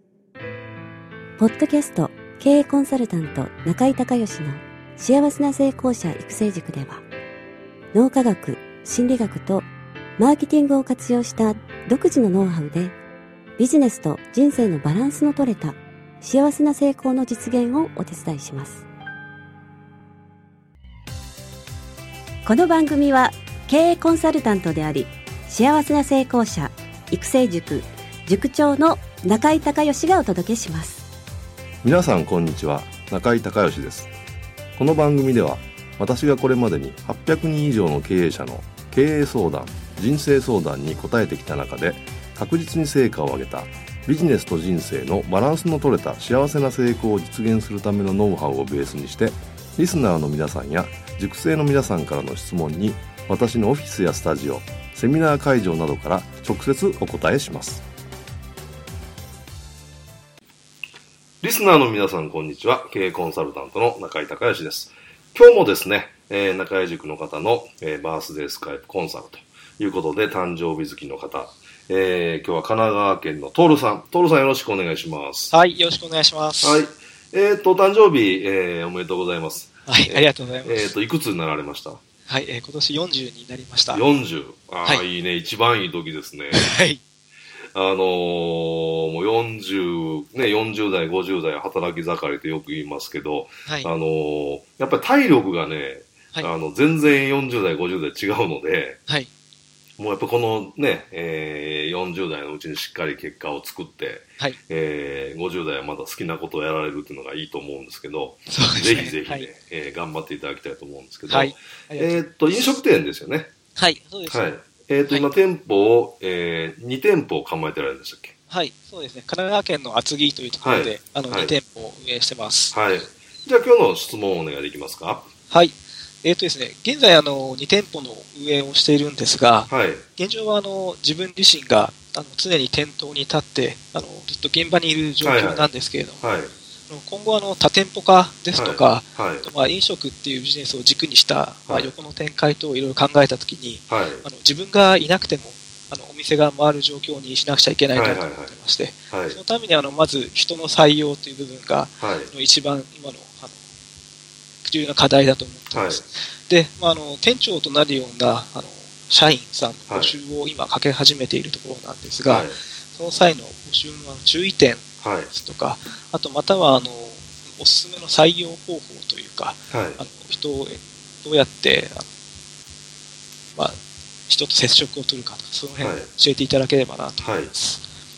ポッドキャスト経営コンサルタント中井孝義の幸せな成功者育成塾では脳科学心理学とマーケティングを活用した独自のノウハウでビジネスと人生のバランスの取れた幸せな成功の実現をお手伝いします。この番組は経営コンサルタントであり幸せな成功者育成塾塾長の中井孝義がお届けします。皆さんこんにちは。中井孝義です。この番組では私がこれまでに800人以上の経営者の経営相談人生相談に答えてきた中で確実に成果を上げたビジネスと人生のバランスの取れた幸せな成功を実現するためのノウハウをベースにしてリスナーの皆さんや塾生の皆さんからの質問に私のオフィスやスタジオセミナー会場などから直接お答えしますリスナーの皆さんこんにちは経営コンサルタントの中井隆義です今日もですね、えー、中井塾の方の、えー、バースデースカイプコンサルということで誕生日月の方えー、今日は神奈川県のトールさん。トールさんよろしくお願いします。はい、よろしくお願いします。はい。えっ、ー、と、誕生日、えー、おめでとうございます。はい、ありがとうございます。えっ、ー、と、いくつになられました？はい、えー、今年40になりました。40。ああ、はい、いいね。一番いい時ですね。はい。あのー、もう40、ね、40代、50代、働き盛りってよく言いますけど、はい、あのー、やっぱり体力がね、はい、あの、全然40代、50代違うので、はい。もうやっぱこのね、えー、40代のうちにしっかり結果を作って、はい、えー、50代はまだ好きなことをやられるっていうのがいいと思うんですけど、ね、ぜひぜひね、はい、えー、頑張っていただきたいと思うんですけど、はい、えー、っと、飲食店ですよね。はい、そうです。はい。えー、っと、今店舗を、えー、2店舗構えてられるんでしたっけ？はい、そうですね。神奈川県の厚木というところで、はい、あの、2店舗を運営してます。はい。じゃあ今日の質問をお願いできますか？はい。えっ、ー、とですね、現在あの2店舗の運営をしているんですが、はい、現状はあの自分自身があの常に店頭に立ってあのずっと現場にいる状況なんですけれども、はい。はい、今後あの多店舗化ですとか、はい、まあ、飲食っていうビジネスを軸にした、まあ、横の展開といろいろ考えたときに、あの自分がいなくてもあのお店が回る状況にしなくちゃいけないなと思ってまして、そのためにあのまず人の採用という部分が、の一番今の重要な課題だと思ってます。で、まあ、あの店長となるようなあの社員さんの募集を今かけ始めているところなんですが、はい、その際の募集の注意点ですとか、はい、あとまたはあのおすすめの採用方法というか、はい、あの人をどうやってまあ、人と接触を取るかとか、その辺教えていただければなと思います。